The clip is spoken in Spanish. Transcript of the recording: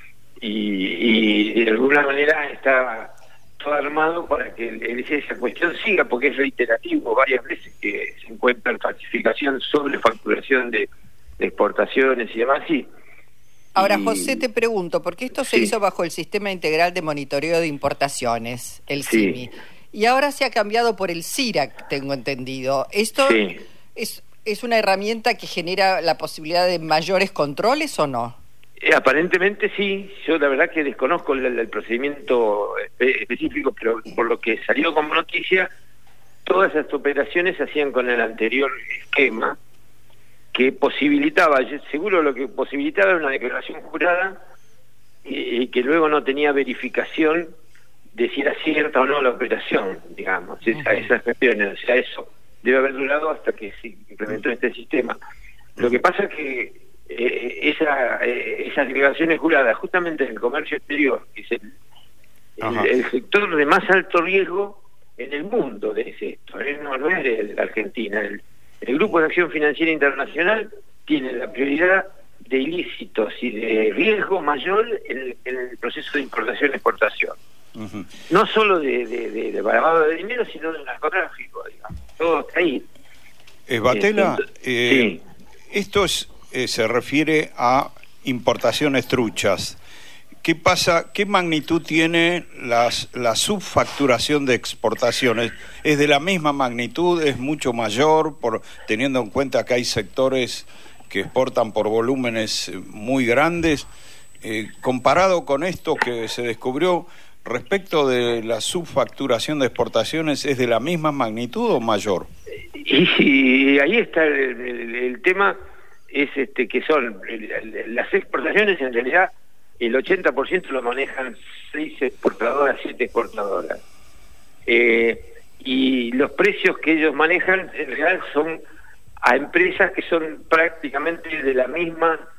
y, de alguna manera está todo armado para que esa cuestión siga porque es reiterativo varias veces que se encuentra falsificación sobre facturación de, exportaciones y demás y Ahora, José, te pregunto, porque esto se hizo bajo el Sistema Integral de Monitoreo de Importaciones, el CIMI, y ahora se ha cambiado por el CIRAC, tengo entendido. ¿Esto es, es una herramienta que genera la posibilidad de mayores controles o no? Eh, aparentemente sí, yo la verdad que desconozco el, procedimiento específico, pero por lo que salió como noticia, todas esas operaciones se hacían con el anterior esquema, que posibilitaba, seguro lo que posibilitaba era una declaración jurada y, que luego no tenía verificación de si era cierta o no la operación, digamos, esa, esas cuestiones, o sea, eso debe haber durado hasta que se implementó este sistema. Lo que pasa es que eh, esa, eh, esas declaraciones juradas justamente en el comercio exterior, que es el, sector de más alto riesgo en el mundo de esto, ¿eh? no, es de la Argentina. El, Grupo de Acción Financiera Internacional tiene la prioridad de ilícitos y de riesgo mayor en, el proceso de importación-exportación. No solo de, de, de, de, dinero, sino de narcotráfico, Batela, sí. esto es eh, se refiere a importaciones truchas. ¿Qué pasa? ¿Qué magnitud tiene las, la subfacturación de exportaciones? ¿Es de la misma magnitud? ¿Es mucho mayor? Por, teniendo en cuenta que hay sectores que exportan por volúmenes muy grandes. Eh, comparado con esto que se descubrió respecto de la subfacturación de exportaciones, ¿es de la misma magnitud o mayor? Y, ahí está el tema es este que son las exportaciones en realidad el 80% lo manejan seis exportadoras, siete exportadoras. Eh, y los precios que ellos manejan en realidad son a empresas que son prácticamente de la misma